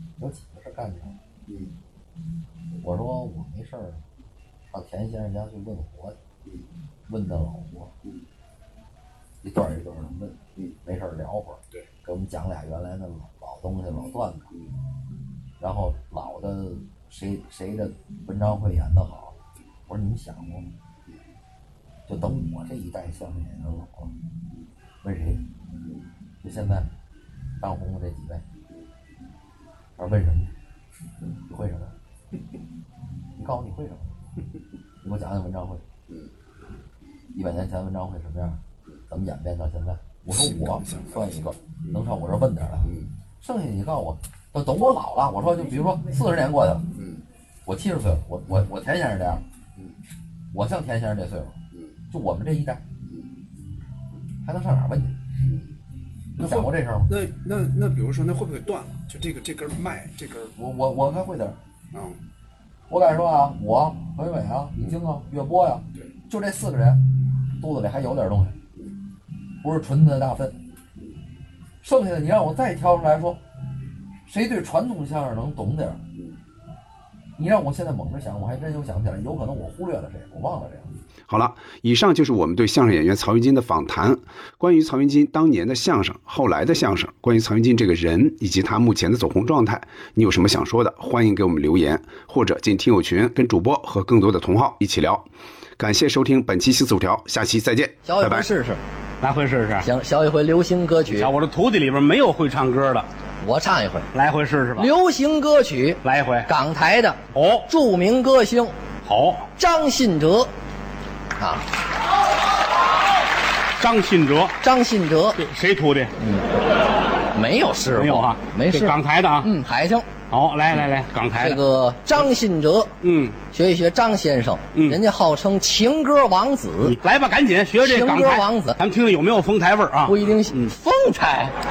有几个是干这个的？你？嗯我说我没事儿，上田先生家去问活去，问的老活，一段儿一段儿的问，没事儿聊会儿，对，给我们讲俩原来的老老东西、老段子，然后老的谁谁的文章会演得好，我说你们想过吗？就等我这一代相声演员老了，问谁？就现在当红的这几位，我说问什么？ 你会什么？你告诉我你会什么？你给我讲讲文章会。一百年前文章会什么样？怎么演变到现在？我说我算一个，能上我这儿问点儿来。剩下你告诉我，就等我老了，我说就比如说四十年过去了，我七十岁了，我我我田先生这样，我像田先生这岁数，就我们这一代，还能上哪儿问去？你想过这事儿吗？那那那，比如说，那会不会断了？就这个这根脉，这根我我我还会点儿，嗯，我敢说啊，我伟伟啊，李菁啊，岳波呀、就这四个人，肚子里还有点东西，不是纯的大粪。剩下的你让我再挑出来说，谁对传统相声能懂点儿？你让我现在猛着想，我还真有想不起来，有可能我忽略了谁，我忘了谁。好了，以上就是我们对相声演员曹云金的访谈，关于曹云金当年的相声、后来的相声，关于曹云金这个人以及他目前的走红状态，你有什么想说的？欢迎给我们留言，或者进听友群跟主播和更多的同好一起聊。感谢收听本期西四五条，下期再见，小伟拜拜。试试，来回试试。行，小一回流行歌曲。我这徒弟里边没有会唱歌的，我唱一回，来回试试吧。流行歌曲，来一回，港台的哦，著名歌星好，张信哲，啊，张信哲，张信哲谁徒弟？没有试过，没有啊，没试这港台的哎啊。嗯，海清。好，来来来，港台这的个张信哲，嗯，学一学张先生，嗯，人家号称情歌王子，来吧，赶紧学这情港歌台王子，咱们听听有没有丰台味儿啊？不一定风采，